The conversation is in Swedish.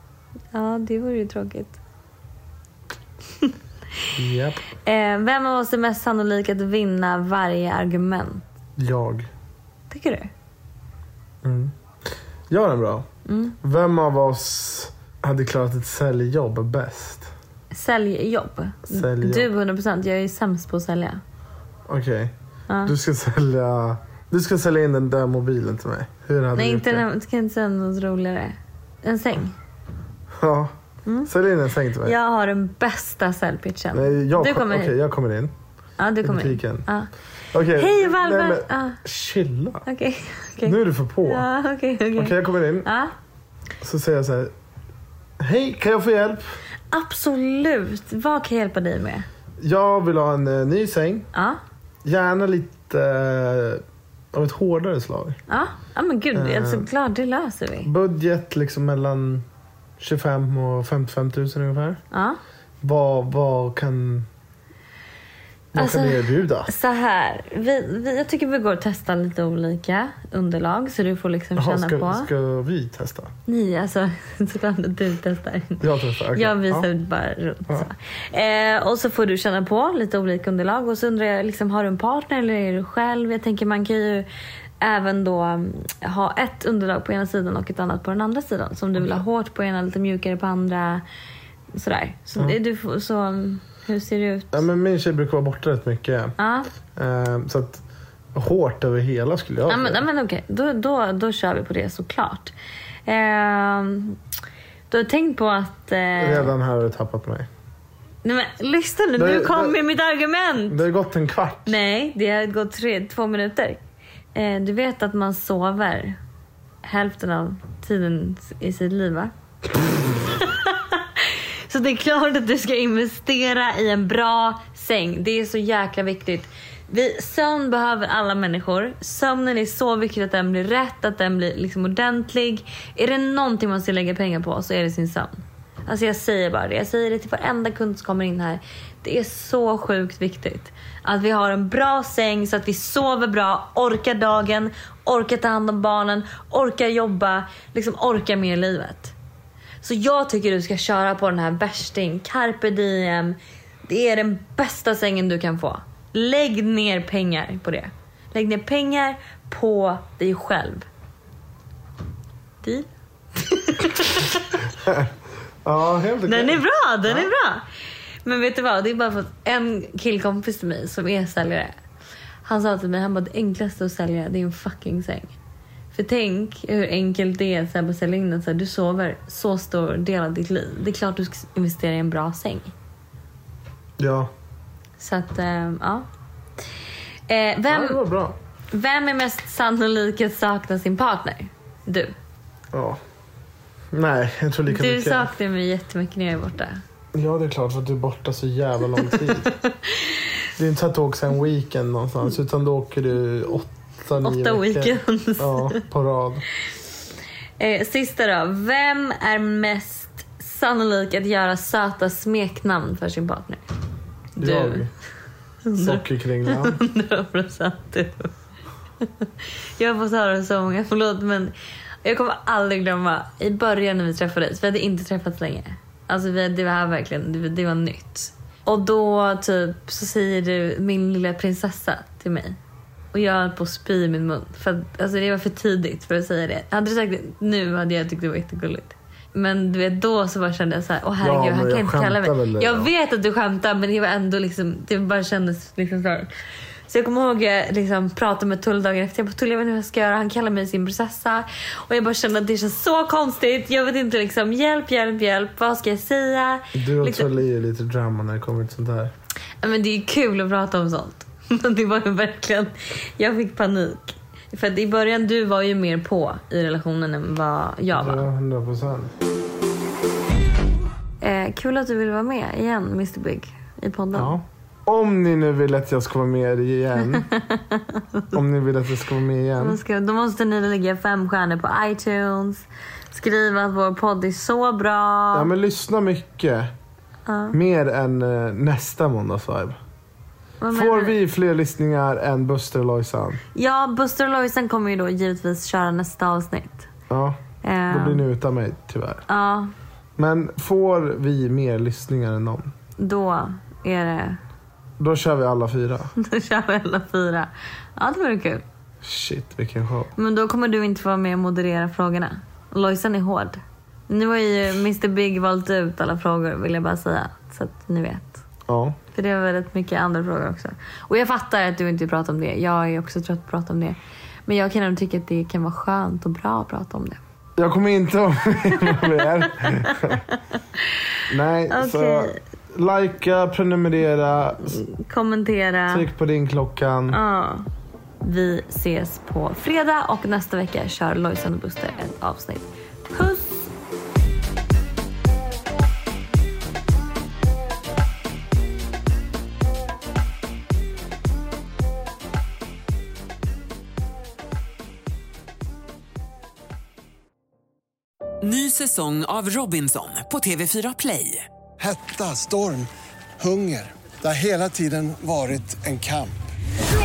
Ja, det vore ju tråkigt. Japp. Eh, vem av oss är mest sannolik att vinna varje argument? Jag. Tycker du? Gör den bra. Mm. Vem av oss hade klarat ett säljjobb bäst? Säljjobb. Säljjobb. Du 100%. Jag är ju sämst på att sälja. Okej. Ja. Du ska sälja... Du ska sälja in den där mobilen till mig. Hur hade Nej, du inte gjort den det? här, jag kan inte säga något roligare. En säng. Ja. Mm. Sälj in en säng till mig. Jag har den bästa säljpitchen. Nej, jag du kom- kommer Okej, hit. jag kommer in. Ja, du i kommer hit. butiken. Ja. Okej. Hej, Valve. Nej, men- Ah. Chilla. Okej, okej. Nu är du för på. Ja, okej, okej. Okej, jag kommer in. Ja, Så säger jag så här. Hej, kan jag få hjälp? absolut. Vad kan jag hjälpa dig med? Jag vill ha en eh, ny säng. Ja, Gärna lite eh, av ett hårdare slag. ja. ja men gud. Jag är så Eh. glad. Det löser vi. Budget liksom mellan 25 och 55 000 ungefär. Ja. Vad, vad kan... Vad Alltså- kan ni erbjuda? Så här, vi, vi, jag tycker vi går och testar lite olika underlag så du får liksom Jaha, känna på. ska, ska vi testa? Ni, alltså såklart att du testar. Jag testar. okej. Jag Ja. visar bara runt. Ja. Så. Eh, och så får du känna på lite olika underlag. Och så undrar jag, liksom, har du en partner eller är du själv? Jag tänker man kan ju även då mm, ha ett underlag på ena sidan och ett annat på den andra sidan. Så om du vill ha hårt på ena, lite mjukare på andra. Sådär. Så, det- du, får- så mm, hur ser det ut? Ja, men min tjej brukar vara borta rätt mycket. Ja. Eh, så att hårt över hela skulle jag Ja, men, säga. ja, men okej, då, då, då kör vi på det såklart. Ehm, du har tänkt på att... Eh, Redan här har du tappat mig. nej, men, lyssna nu, Det- nu kom det- med mitt argument! Det har gått en kvart. Nej, det har gått tre, två minuter. Eh, du vet att man sover hälften av tiden i sitt liv, va? Så det är klart att du ska investera i en bra säng. Det är så jäkla viktigt. Vi, sömn behöver alla människor. Sömnen är så viktigt att den blir rätt, att den blir liksom ordentlig. Är det någonting man ska lägga pengar på så är det sin sömn. Alltså jag säger bara det. Jag säger det till varenda kund som kommer in här. Det är så sjukt viktigt. Att vi har en bra säng så att vi sover bra, orkar dagen, orkar ta hand om barnen, orkar jobba, liksom orkar med i livet. Så jag tycker du ska köra på den här värsting, carpe diem. Det är den bästa sängen du kan få. Lägg ner pengar på det. Lägg ner pengar på dig själv. Deal? Ja, helt okej. Den är bra, den är bra. Men vet du vad? Det är bara för att en killkompis till mig som är säljare. Han sa till mig, han bara det enklaste att sälja det är en fucking säng. För tänk hur enkelt det är att så här bara sälja in den. Så här, du sover så stor del av ditt liv. Det är klart du ska investera i en bra säng. Ja, Så att, eh, ja. Eh, ja det var vem, bra. vem är mest sannolik att sakna sin partner? Du. Ja. Nej, jag tror lika Du mycket. saknar mig jättemycket när jag är borta. Ja, det är klart för att du är borta så jävla lång tid. det är inte så att du åker en weekend någonstans utan då åker du åtta, nio Mm. Åtta veckor. weekends. Ja, på rad. Eh, sista då. Vem är mest sannolik att göra söta smeknamn för sin partner? Du. Jag. Sockerkringlan. 100 procent du. Jag har fått höra så många, förlåt men jag kommer aldrig glömma i början när vi träffades, vi hade inte träffats länge. Alltså vi, det var här verkligen, det, det var nytt. Och då typ så säger du min lilla prinsessa till mig. Och jag höll på att spy i min mun. För att, alltså det var för tidigt för att säga det. Hade du sagt det nu hade jag tyckt det var jättegulligt. Men du vet då så bara kände jag så här, åh Ja, herregud men han jag kan inte kalla skämtar mig. väl, Jag ja. vet att du skämtar men det var ändå liksom, det bara kändes liksom så. här. Så jag kommer ihåg jag liksom pratade med Tull dagen efter. Jag bara, Tull jag vet inte vad jag ska göra. Han kallar mig sin prinsessa. Och jag bara kände att det känns så konstigt. Jag vet inte liksom, hjälp, hjälp, hjälp. Vad ska jag säga? Du och liksom, Tully är ju lite drama när det kommer till sånt här. Ja, Men det är kul att prata om sånt. Men det var ju verkligen... Jag fick panik. För att i början, du var ju mer på i relationen än vad jag Ja, var. 100 procent. Eh, kul att du vill vara med igen, Mr Big, i podden. Ja. Om ni nu vill att jag ska vara med igen. om ni vill att jag ska vara med Då igen. ska- Då måste ni lägga fem stjärnor på iTunes. Skriva att vår podd är så bra. Ja men lyssna mycket. Mer än eh, nästa måndagsvibe. Vad Får menar du? vi fler lyssningar än Buster och Lojsan? Ja, Buster och Lojsan kommer ju då givetvis köra nästa avsnitt. Ja, då Eh, blir ni utan mig tyvärr. Ja, Men får vi mer lyssningar än någon? då är det... Då kör vi alla fyra. Då kör vi alla fyra. Ja, det vore kul. Shit vilken show. Men då kommer du inte få vara med och moderera frågorna. Lojsan är hård. Nu har ju Mr Big valt ut alla frågor vill jag bara säga. Så att ni vet. Ja. För det var väldigt mycket andra frågor också. Och jag fattar att du inte pratar om det. Jag är också trött på att prata om det. Men jag kan ändå tycka att det kan vara skönt och bra att prata om det. Jag kommer inte att vara med er. Nej, så Okej. likea, prenumerera, s- Kommentera. tryck på din klockan. Ja. Vi ses på fredag och nästa vecka kör Lojsan och Buster ett avsnitt. Puss! Ny säsong av Robinson på TV4 Play. Hetta, storm, hunger. Det har hela tiden varit en kamp.